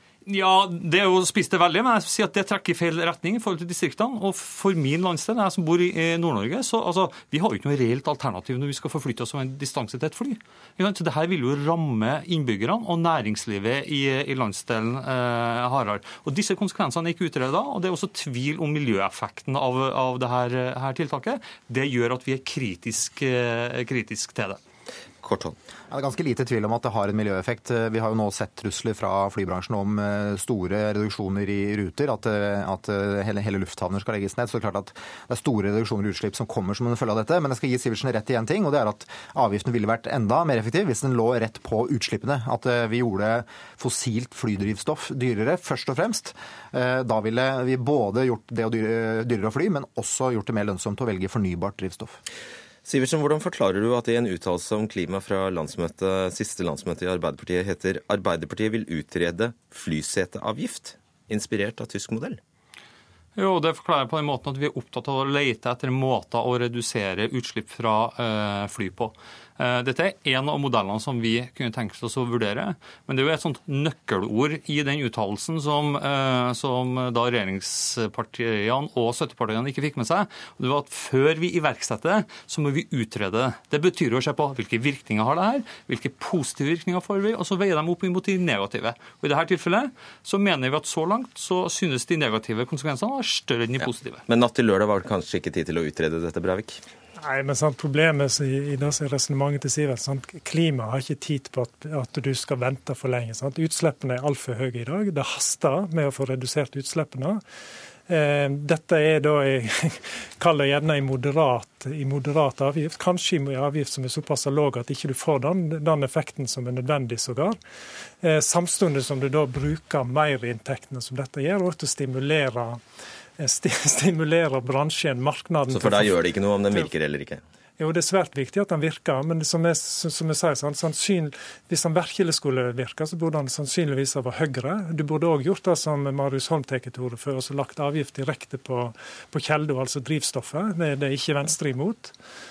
Ja, det er jo spiste veldig, men jeg sier at det trekker i feil retning i forhold til distriktene. Og for min landsdel, jeg som bor i Nord-Norge, så altså, vi har jo ikke noe reelt alternativ når vi skal forflytte oss over en distanse til et fly. Så det her vil jo ramme innbyggerne og næringslivet i, i landsdelen eh, hardere. Og disse konsekvensene er ikke utreda, og det er også tvil om miljøeffekten av, av det her, her, tiltaket. Det gjør at vi er kritisk, eh, kritisk til det. Korthånd. Ja, det er ganske lite tvil om at det har en miljøeffekt. Vi har jo nå sett trusler fra flybransjen om eh, store reduksjoner i ruter, at, eh, at eh, hele, hele, lufthavner skal legges ned. Så det er klart at det er store reduksjoner i utslipp som kommer som en følge av dette. Men jeg skal gi Sivertsen rett i én ting, og det er at avgiften ville vært enda mer effektiv hvis den lå rett på utslippene. At vi gjorde fossilt flydrivstoff dyrere, først og fremst. Da ville vi både gjort det dyrere å fly, men også gjort det mer lønnsomt å velge fornybart drivstoff. Sivertsen, hvordan forklarer du at i en uttalelse om klima fra landsmøte, siste landsmøte i Arbeiderpartiet heter Arbeiderpartiet vil utrede flyseteavgift, inspirert av tysk modell? Jo, Det forklarer på den måten at vi er opptatt av å lete etter måter å redusere utslipp fra eh, fly på. Eh, dette er en av modellene som vi kunne tenke oss å vurdere. Men det er jo et sånt nøkkelord i den uttalelsen som, eh, som da regjeringspartiene og støttepartiene ikke fikk med seg. Det var at før vi iverksetter så må vi utrede det. Det betyr å se på hvilke virkninger har det her, hvilke positive virkninger får vi, og så veier dem opp imot de negative. Og I dette tilfellet så mener vi at så langt så synes de negative konsekvensene er større enn de positive. Men natt til lørdag var det kanskje ikke tid til å utrede dette, Breivik? Nei, men sant, Problemet i, i det resonnementet til Sivert, sant, klima har ikke tid på at, at du skal vente for lenge. Sant. Utslippene er altfor høye i dag. Det haster med å få redusert utslippene. Eh, dette er da jeg kaller gjerne en moderat, en moderat avgift. Kanskje en avgift som er såpass lav at ikke du får den, den effekten som er nødvendig sågar. Eh, samtidig som du da bruker merinntektene som dette gjør, og til å stimulere stimulerer bransjen, markedet Så for deg gjør det ikke noe om den virker eller ikke? Jo, det er svært viktig at den virker, men som jeg, som jeg sier, sannsyn, hvis han virkelig skulle virke, så burde han sannsynligvis ha vært høyere. Du burde òg gjort det som Marius Holm tar til orde for, altså lagt avgift direkte på, på kjelde, altså drivstoffet. Det, det er ikke Venstre imot.